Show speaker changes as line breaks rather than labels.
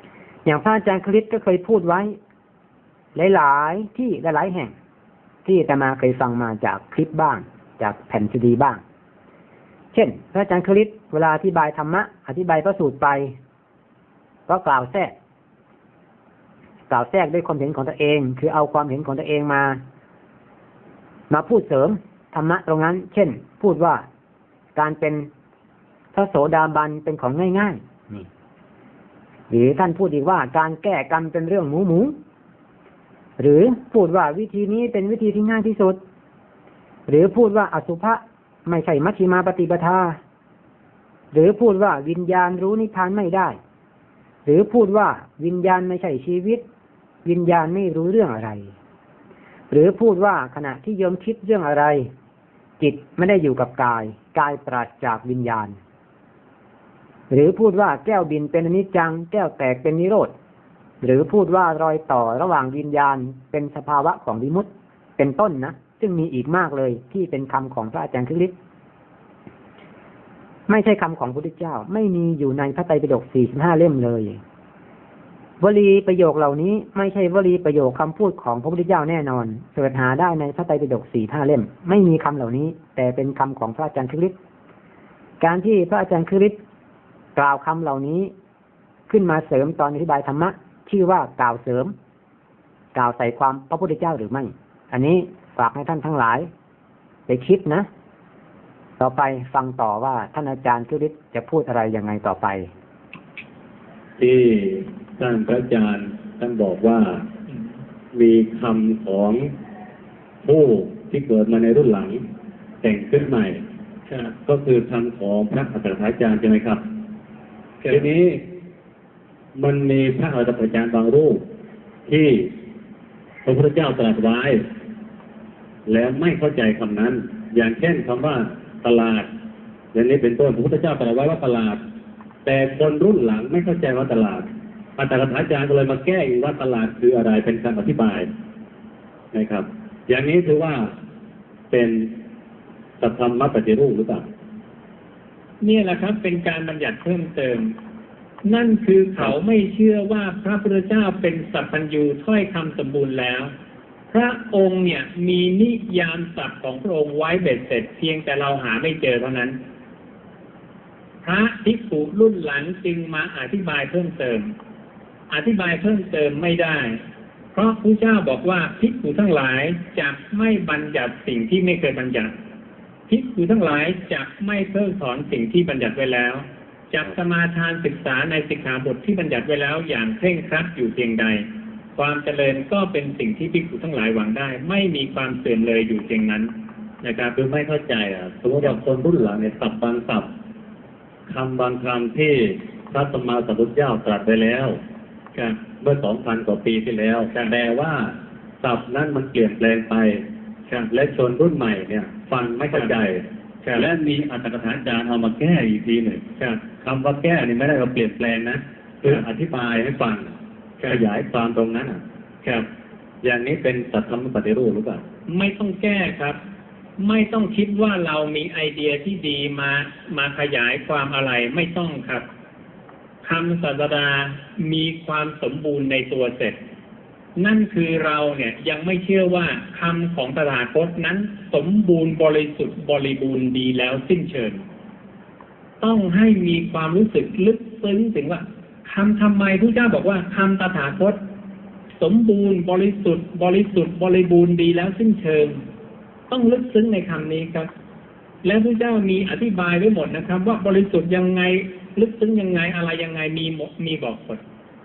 อย่างพระอาจารย์คริสต์ก็เคยพูดไว้ หลาย ๆ ที่หลายๆแห่ง ที่อาตมาเคยฟังมาจากคลิปบ้าง จากแผ่นซีดีบ้าง เช่น พระอาจารย์คริสเวลาอธิบายธรรมะ อธิบายพระสูตรไป ก็กล่าวแทรก กล่าวแทรกด้วยความเห็นของตัวเอง คือเอาความเห็นของตัวเองมา มาพูดเสริมธรรมะตรงนั้น เช่น พูดว่าการเป็นพระโสดาบันเป็นของง่ายๆนี่หรือท่านพูดอีกว่าการแก้กรรมเป็นเรื่องหมูหมู หรือพูดว่าวิธีนี้เป็นวิธีที่ง่ายที่สุด หรือพูดว่าอสุภะไม่ใช่มัชฌิมาปฏิปทา หรือพูดว่าวิญญาณรู้นิพพานไม่ได้ หรือพูดว่าวิญญาณไม่ใช่ชีวิต วิญญาณไม่รู้เรื่องอะไร หรือพูดว่าขณะที่โยมคิดเรื่องอะไร จิตไม่ได้อยู่กับกาย กายปราศจากวิญญาณ หรือพูดว่าแก้วบินเป็นอนิจจัง แก้วแตกเป็นนิโรธ หรือพูดว่ารอยต่อระหว่างวิญญาณเป็นสภาวะของวิมุตติเป็นต้นนะซึ่งมีอีกมากเลยที่เป็นคำของพระอาจารย์คริสต์ไม่ใช่คำของพระพุทธเจ้า ไม่มีอยู่ในพระไตรปิฎก45 เล่มเลยวลีประโยคเหล่านี้ไม่ใช่วลีประโยคคำพูดของพระพุทธเจ้าแน่นอนเสิร์ชหาได้ในพระไตรปิฎก45เล่ม ไม่มีคำเหล่านี้ แต่เป็นคำของพระอาจารย์คริสต์การที่พระอาจารย์คริสต์กล่าวคำเหล่านี้ ขึ้นมาเสริมตอนอธิบายธรรมะ ชื่อว่ากล่าวเสริม กล่าวใส่ความพระพุทธเจ้าหรือไม่ อันนี้ฝากให้ท่านทั้งหลายไปคิดนะ ต่อไปฟังต่อว่าท่านอาจารย์คริสต์จะพูดอะไรยังไงต่อไป
ที่ท่านพระอาจารย์ท่านบอกว่ามีคำของผู้ที่เกิดมาในรุ่นหลัง แต่งขึ้นใหม่
ครับ
ก็คือคำของพระอัจฉริยะใช่ไหมครับ
ครับ
ทีนี้ มันมีพระอัจฉริยะบางรูป ที่พระพุทธเจ้าตรัสไว้ แล้วไม่เข้าใจคำนั้น อย่างเช่นคำว่าตลาดอย่างนี้เป็นต้นพระพุทธเจ้าตรัสไว้ว่าตลาด แต่คนรุ่นหลังไม่เข้าใจว่าตลาดอาจารย์อาจารย์ก็เลยมาแก้อีกว่าตลาดคืออะไรเป็นการอธิบายนะครับ อย่างนี้ถือว่าเป็นสัทธรรมปฏิรูปหรือเปล่า
เนี่ยแหละครับ เป็นการบัญญัติเพิ่มเติม นั่นคือเขาไม่เชื่อว่าพระพุทธเจ้าเป็นสัพพัญญูถ้อยคำสมบูรณ์แล้ว พระองค์เนี่ยมีนิยามศัพท์ของพระองค์ไว้เบ็ดเสร็จเพียงแต่เราหาไม่เจอเท่านั้น พระภิกษุรุ่นหลังจึงมาอธิบายเพิ่มเติม อธิบายเพิ่มเติมไม่ได้ เพราะพระเจ้าบอกว่าภิกษุทั้งหลายจะไม่บัญญัติสิ่งที่ไม่เคยบัญญัติภิกษุทั้งหลายจะไม่เพิกถอนสิ่งที่บัญญัติไว้แล้ว จะสมาทานศึกษาในสิกขาบทที่บัญญัติไว้แล้วอย่างเคร่งครัดอยู่เพียงใด ความเจริญก็เป็นสิ่งที่ภิกษุทั้งหลายหวังได้ ไม่มีความเสื่อมเลยอยู่เพียงนั้นนะครับ
คือไม่เข้าใจอะสมมติว่าคนรุ่นหลังเนี่ยสับบางสับคำบางคำที่พระสมมาสัมพุทธเจ้าตรัสไปแล้ว
ครับ
เมื่อสองพันกว่าปีที่แล้วแต่ว่าศัพท์นั้นมันเปลี่ยนแปลงไป
ครับ
และชนรุ่นใหม่เนี่ย ฟังไม่เข้าใจ
ครับ
และมีอัตถกถาจารย์เอามาแก้อีกทีหนึ่ง
ครับ
คำว่าแก้นี่ไม่ได้ว่าเปลี่ยนแปลงนะคือ
ครับ
อธิบายให้ฟัง
ครับ
ขยายความตรงนั้นอะ
ครับ
อย่างนี้เป็นสัตธรรมปฏิรูปหรือเปล่า
ไม่ต้องแก้ครับ ไม่ต้องคิดว่าเรามีไอเดียที่ดีมามาขยายความอะไรไม่ต้องครับคำศาสดามีความสมบูรณ์ในตัวเสร็จ นั่นคือเราเนี่ยยังไม่เชื่อว่าคำของตถาคตนั้นสมบูรณ์บริสุทธิ์บริบูรณ์ดีแล้วสิ้นเชิง ต้องให้มีความรู้สึกลึกซึ้งถึงว่าคำทำไมพระเจ้าบอกว่าคำตถาคต สมบูรณ์บริสุทธิ์ บริสุทธิ์บริบูรณ์ดีแล้วสิ้นเชิง ต้องลึกซึ้งในคำนี้ครับ และพระเจ้ามีอธิบายไว้หมดนะครับ ว่าบริสุทธิ์ยังไงลึกซึ้งยังไงอะไรยังไงมีมดมีบอกหมด